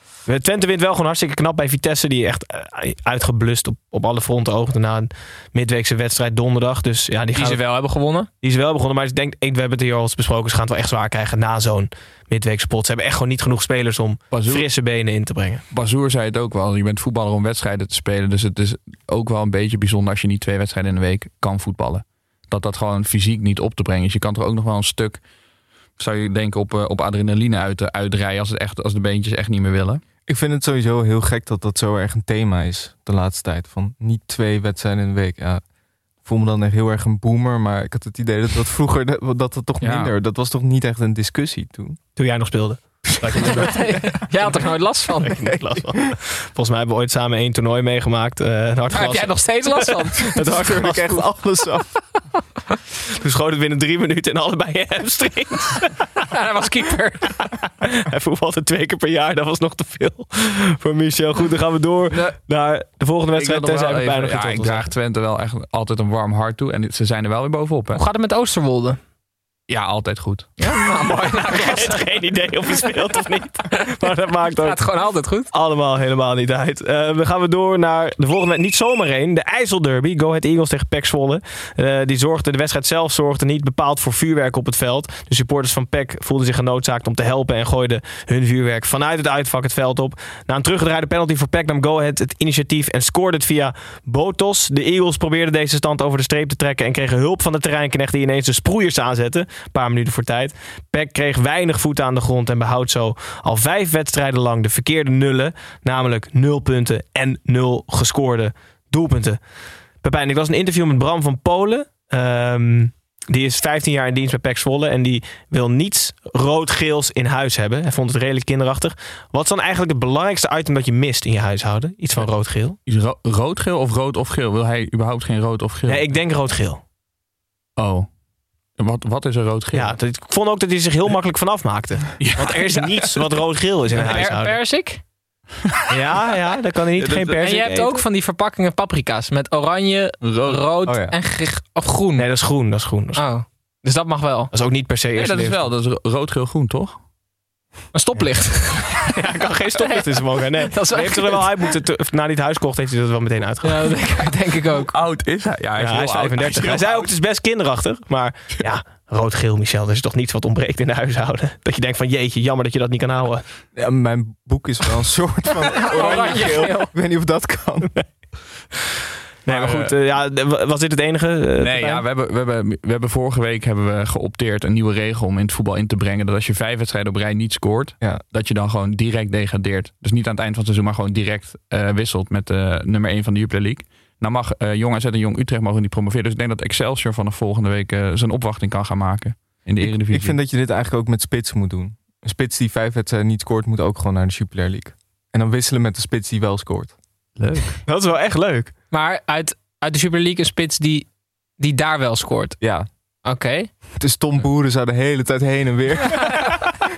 Twente wint wel gewoon hartstikke knap bij Vitesse. Die echt eh, uitgeblust op, op alle fronten oogde na een midweekse wedstrijd donderdag. Dus ja, die, Die ze wel hebben gewonnen. die is wel begonnen. Maar ik denk, ik, we hebben het hier al eens besproken. Ze gaan het wel echt zwaar krijgen na zo'n midweekse pot. Ze hebben echt gewoon niet genoeg spelers om Bazoer. frisse benen in te brengen. Bazoer zei het ook wel. Je bent voetballer om wedstrijden te spelen. Dus het is ook wel een beetje bijzonder als je niet twee wedstrijden in de week kan voetballen. Dat dat gewoon fysiek niet op te brengen is. Je kan er ook nog wel een stuk, zou je denken, op, eh, op adrenaline uit, eh, uitrijden als, het echt, als de beentjes echt niet meer willen. Ik vind het sowieso heel gek dat dat zo erg een thema is de laatste tijd. Van niet twee wedstrijden in de week. Ja, ik voel me dan echt heel erg een boomer. Maar ik had het idee dat dat vroeger dat dat, toch Ja. minder. Dat was toch niet echt een discussie toen. Toen jij nog speelde. Jij had er nooit last van. Ik heb last van. Volgens mij hebben we ooit samen één toernooi meegemaakt. eh het Daar hartglas. heb jij nog steeds last van. Het hartglas. Ik echt alles af. Toen schoot het binnen drie minuten en allebei je hamstrings. Ja, hij was keeper. Hij voetbalde twee keer per jaar. Dat was nog te veel voor Michel. Goed, dan gaan we door naar de volgende wedstrijd. Tenzij we bijna ja, ik draag Twente wel echt altijd een warm hart toe. En ze zijn er wel weer bovenop. Hè? Hoe gaat het met Oosterwolde? Ja, altijd goed. Ja, nou, mooi. Nou. Ik heb geen idee of hij speelt of niet. Maar dat maakt ook gaat gewoon altijd goed. allemaal helemaal niet uit. Eh, we gaan we door naar de volgende. Niet zomaar één. De IJsselderby. Go Ahead Eagles tegen PEC Zwolle. Eh, die zorgde, de wedstrijd zelf zorgde niet bepaald voor vuurwerk op het veld. De supporters van PEC voelden zich genoodzaakt om te helpen en gooiden hun vuurwerk vanuit het uitvak het veld op. Na een teruggedraaide penalty voor PEC nam Go Ahead het initiatief en scoorde het via Botos. De Eagles probeerden deze stand over de streep te trekken en kregen hulp van de terreinknecht die ineens de sproeiers aanzette. Een paar minuten voor tijd. PEC kreeg weinig voeten aan de grond en behoudt zo al vijf wedstrijden lang de verkeerde nullen. Namelijk nul punten en nul gescoorde doelpunten. Pepijn, ik was een interview met Bram van Polen. Ehm, die is 15 jaar in dienst bij PEC Zwolle. En die wil niets rood-geels in huis hebben. Hij vond het redelijk kinderachtig. Wat is dan eigenlijk het belangrijkste item dat je mist in je huishouden? Iets van rood-geel? Ro- rood-geel of rood of geel? Wil hij überhaupt geen rood of geel? Nee, ik denk rood-geel. Oh. Wat, wat is er rood-geel? Ja, dat- ik vond ook dat hij zich heel makkelijk vanaf maakte. Want er is niets wat rood-geel is in een huishouden. persik? Ja, ja, daar kan hij niet geen En persik je hebt eten. ook van die verpakkingen paprika's met oranje, rood, Oh ja. en of groen. Nee, dat is groen. Dat is groen. Dat is, Oh, dus dat mag wel. dat is ook niet per se Nee, dat is wel. Dat is ro- rood-geel-groen, toch? Een stoplicht. Ja, hij kan geen stoplicht in zijn mogen. Nee, Dat is wel hij heeft er wel uit moeten. te- Na die het huis kocht, heeft hij dat wel meteen uitgehaald. Ja, dat denk, denk ik ook. Oud is hij? Ja, hij is, Ja, hij is heel oud. 35. Hij, zei ook, het is best kinderachtig. Maar ja, rood-geel, Michel. Dat is toch niets wat ontbreekt in de huishouden. Dat je denkt van, jeetje, jammer dat je dat niet kan houden. Ja, mijn boek is wel een soort van. Oranje-geel. Ik weet niet of dat kan. Nee, maar goed. eh, ja, de- was dit het enige? eh, Nee, ja, we, hebben, we, hebben, we hebben vorige week hebben we geopteerd een nieuwe regel om in het voetbal in te brengen. Dat als je vijf wedstrijden op rij niet scoort, Ja. dat je dan gewoon direct degradeert. Dus niet aan het eind van het seizoen, maar gewoon direct eh, wisselt met nummer 1 van de Jupiler League. Nou mag eh Jong AZ en Jong Utrecht mogen niet promoveren. Dus ik denk dat Excelsior vanaf volgende week eh, zijn opwachting kan gaan maken in de Eredivisie. Ik vind dat je dit eigenlijk ook met spits moet doen. Een spits die vijf wedstrijden niet scoort, moet ook gewoon naar de Jupiler League. En dan wisselen met de spits die wel scoort. Leuk. Dat is wel echt leuk. Maar uit, uit de Super League een spits die, die daar wel scoort. Ja. Oké. Dus Tom Boeren zou de hele tijd heen en weer.